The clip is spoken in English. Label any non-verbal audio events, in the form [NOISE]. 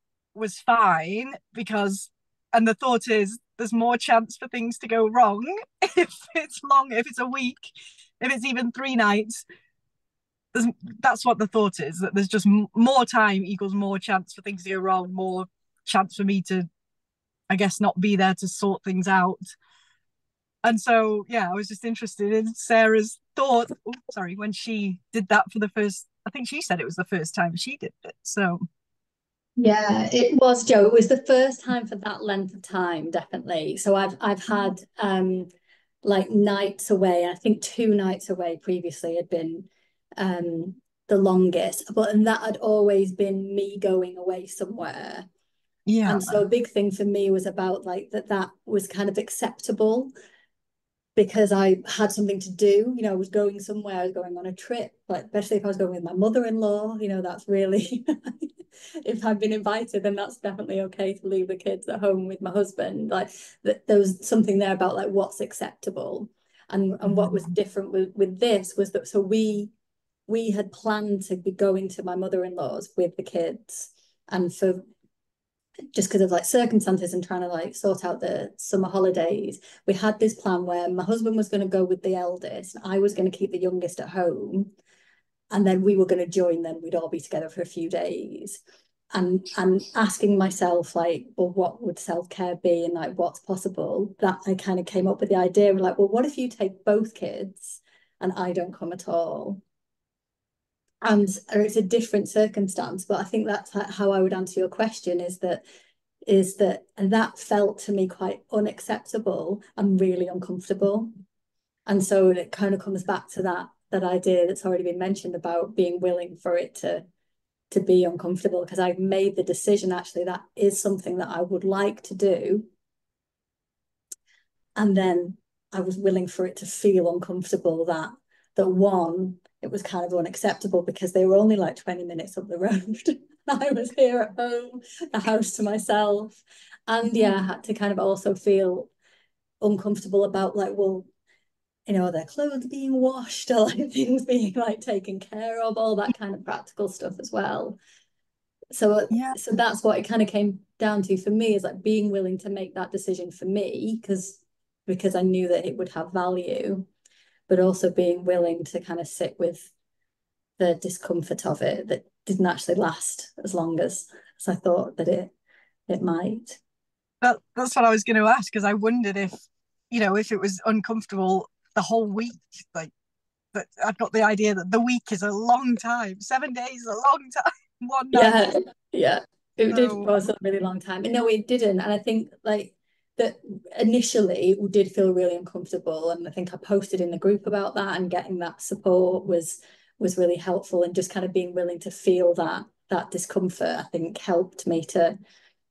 was fine because, and the thought is there's more chance for things to go wrong [LAUGHS] if it's long, if it's a week, if it's even three nights. That's what the thought is that there's just more time equals more chance for things to go wrong, more chance for me to, I guess, not be there to sort things out. And so yeah i was just interested in sarah's thought oh, sorry when she did that for the first i think she said it was the first time she did it so. Yeah it was jo. It was the first time for that length of time definitely. So i've i've had um like nights away. I think two nights away previously had been um the longest but and that had always been me going away somewhere. Yeah. And so a big thing for me was about like that that was kind of acceptable because I had something to do. You know, I was going somewhere, I was going on a trip, like especially if I was going with my mother-in-law, you know, that's really [LAUGHS] if I've been invited, then that's definitely okay to leave the kids at home with my husband. Like th- there was something there about like what's acceptable. And and what was mm. different with, with this was that so we we had planned to be going to my mother-in-law's with the kids and for just because of like circumstances and trying to like sort out the summer holidays, we had this plan where my husband was going to go with the eldest, I was going to keep the youngest at home, and then we were going to join them. We'd all be together for a few days, and and asking myself like, well, what would self care be, and like what's possible? That I kind of came up with the idea of like, well, what if you take both kids, and I don't come at all? And it's a different circumstance but i think that's how i would answer your question is that is that and that felt to me quite unacceptable and really uncomfortable. And so it kind of comes back to that that idea that's already been mentioned about being willing for it to to be uncomfortable because I've made the decision actually that is something that I would like to do. And then I was willing for it to feel uncomfortable that that one it was kind of unacceptable because they were only like 20 minutes up the road. [LAUGHS] I was here at home, the house to myself. And yeah, I had to kind of also feel uncomfortable about like, well, you know, their clothes being washed [LAUGHS] or like things being like taken care of, all that kind of practical stuff as well. So uh, yeah. so that's what it kind of came down to for me is like being willing to make that decision for me because because I knew that it would have value but also being willing to kind of sit with the discomfort of it that didn't actually last as long as, as I thought that it it might. That that's what I was going to ask because I wondered if you know if it was uncomfortable the whole week, like. But I've got the idea that the week is a long time. Seven days is a long time. [LAUGHS] One night. Yeah, yeah. It so... did was a really long time. No, it didn't. And I think like that initially did feel really uncomfortable and i think i posted in the group about that and getting that support was was really helpful and just kind of being willing to feel that that discomfort I think helped me to